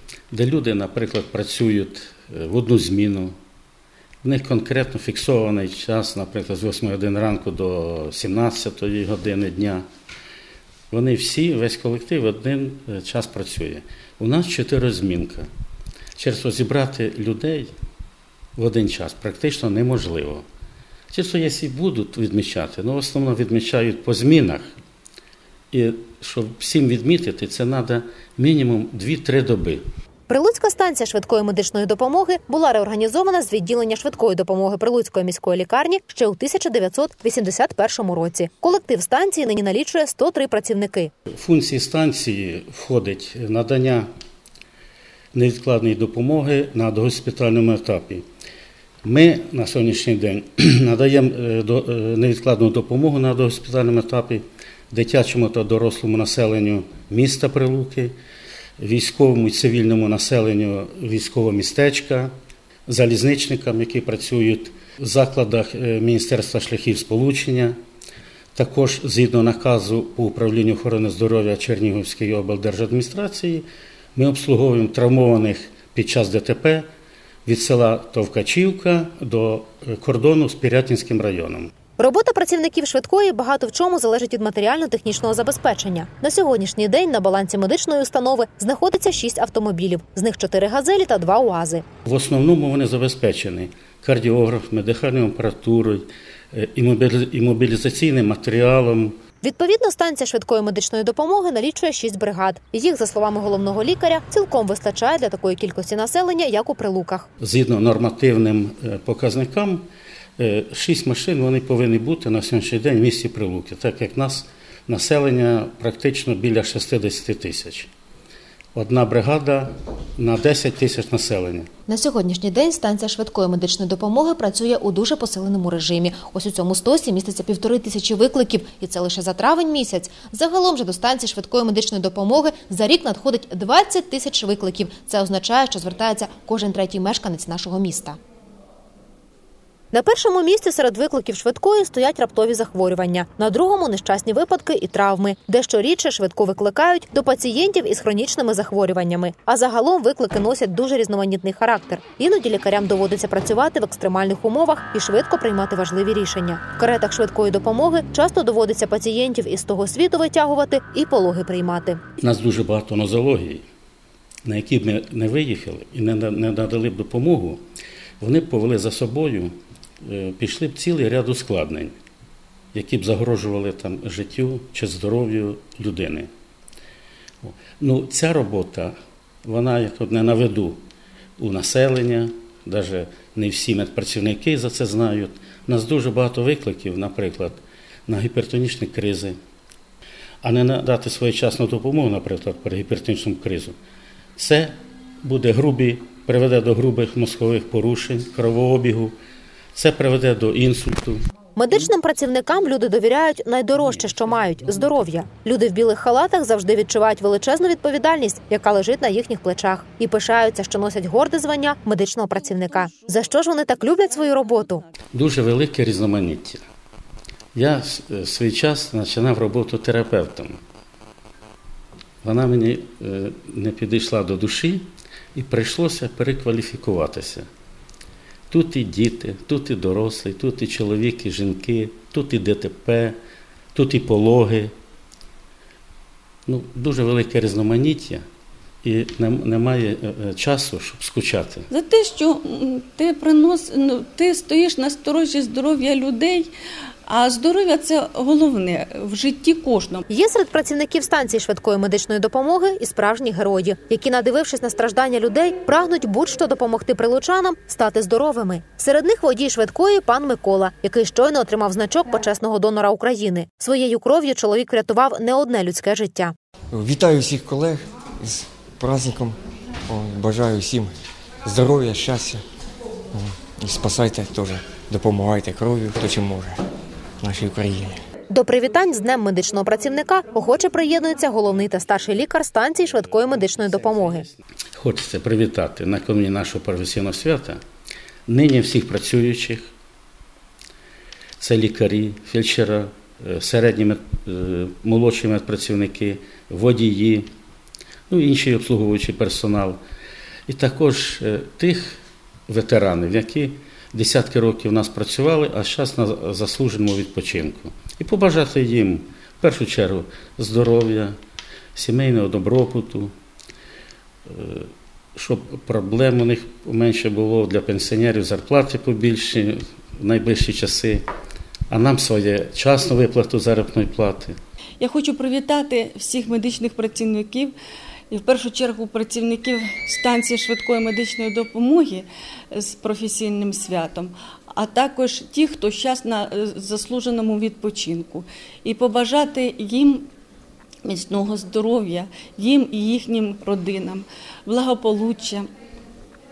де люди, наприклад, працюють е, в одну зміну, в них конкретно фіксований час, наприклад, з 8 години ранку до 17 години дня. Вони всі, весь колектив, один е, час працює. У нас чотиризмінка. Через то зібрати людей в один час практично неможливо. Чисто, якщо будуть відмічати, ну в основному відмічають по змінах. І щоб всім відмітити, це треба мінімум 2-3 доби. Прилуцька станція швидкої медичної допомоги була реорганізована з відділення швидкої допомоги Прилуцької міської лікарні ще у 1981 році. Колектив станції нині налічує 103 працівники. Функції станції входить надання невідкладної допомоги на догоспітальному етапі. Ми на сьогоднішній день надаємо е, е, невідкладну допомогу на догоспітальному етапі дитячому та дорослому населенню міста Прилуки, військовому і цивільному населенню військового містечка, залізничникам, які працюють в закладах е, Міністерства шляхів сполучення. Також згідно наказу по управлінню охорони здоров'я Чернігівської облдержадміністрації, ми обслуговуємо травмованих під час ДТП від села Товкачівка до е, кордону з Пірятинським районом. Робота працівників швидкої багато в чому залежить від матеріально-технічного забезпечення. На сьогоднішній день на балансі медичної установи знаходиться 6 автомобілів, з них 4 газелі та 2 УАЗи. В основному вони забезпечені кардіографами, дихальною апаратурою, е, імобілі- імобілізаційним матеріалом, Відповідно, станція швидкої медичної допомоги налічує 6 бригад. Їх, за словами головного лікаря, цілком вистачає для такої кількості населення, як у прилуках. згідно нормативним е, показникам, шість машин вони повинні бути на сьогоднішній день в місті Прилуки, так як нас населення практично біля 60 тисяч. Одна бригада на 10 тисяч населення. На сьогоднішній день станція швидкої медичної допомоги працює у дуже посиленому режимі. Ось у цьому стосі міститься півтори тисячі викликів, і це лише за травень місяць. Загалом же до станції швидкої медичної допомоги за рік надходить 20 тисяч викликів. Це означає, що звертається кожен третій мешканець нашого міста. На першому місці серед викликів швидкої стоять раптові захворювання, на другому нещасні випадки і травми. Дещо рідше швидко викликають до пацієнтів із хронічними захворюваннями. А загалом виклики носять дуже різноманітний характер. Іноді лікарям доводиться працювати в екстремальних умовах і швидко приймати важливі рішення. В каретах швидкої допомоги часто доводиться пацієнтів із того світу витягувати і пологи приймати. У нас дуже багато нозологій, на які б ми не виїхали і не, надали б допомогу, вони б повели за собою, пішли б цілий ряд ускладнень, які б загрожували там життю чи здоров'ю людини. Ну, ця робота, вона як не на виду у населення, навіть не всі медпрацівники за це знають. У нас дуже багато викликів, наприклад, на гіпертонічні кризи, а не надати своєчасну допомогу, наприклад, при гіпертонічному кризу. Це буде грубі, приведе до грубих мозкових порушень, кровообігу, це приведе до інсульту. Медичним працівникам люди довіряють найдорожче, що мають здоров'я. Люди в білих халатах завжди відчувають величезну відповідальність, яка лежить на їхніх плечах, і пишаються, що носять горде звання медичного працівника. За що ж вони так люблять свою роботу? Дуже велике різноманіття. Я е, свій час починав роботу терапевтом. Вона мені е, не підійшла до душі і прийшлося перекваліфікуватися. Тут і діти, тут і дорослі, тут і чоловік, і жінки, тут і ДТП, тут і пологи. Ну, дуже велике різноманіття і немає е, е, часу, щоб скучати. За те, що ти принос, ну, ти стоїш на сторожі здоров'я людей, а здоров'я це головне в житті кожного. Є серед працівників станції швидкої медичної допомоги і справжні герої, які, надивившись на страждання людей, прагнуть будь-що допомогти прилучанам стати здоровими. Серед них водій швидкої пан Микола, який щойно отримав значок почесного донора України. Своєю кров'ю чоловік врятував не одне людське життя. Вітаю всіх колег з праздником. Бажаю всім здоров'я, щастя. І спасайте теж, допомагайте кров'ю, хто чим може в нашій Україні. До привітань з днем медичного працівника охоче приєднується головний та старший лікар станції швидкої медичної допомоги. Хочеться привітати накануні нашого професійного свята нині всіх працюючих. Це лікарі, фельдшера, е, середні мед- е, молодші медпрацівники, водії, ну інший обслуговуючий персонал. І також е, тих ветеранів, які десятки років нас працювали, а зараз на заслуженому відпочинку. І побажати їм в першу чергу здоров'я, сімейного добробуту, щоб проблем у них менше було для пенсіонерів, зарплати побільші в найближчі часи, а нам своєчасну виплату заробітної плати. Я хочу привітати всіх медичних працівників і в першу чергу працівників станції швидкої медичної допомоги з професійним святом, а також ті, хто зараз на е, заслуженому відпочинку, і побажати їм. Міцного здоров'я їм і їхнім родинам, благополуччя,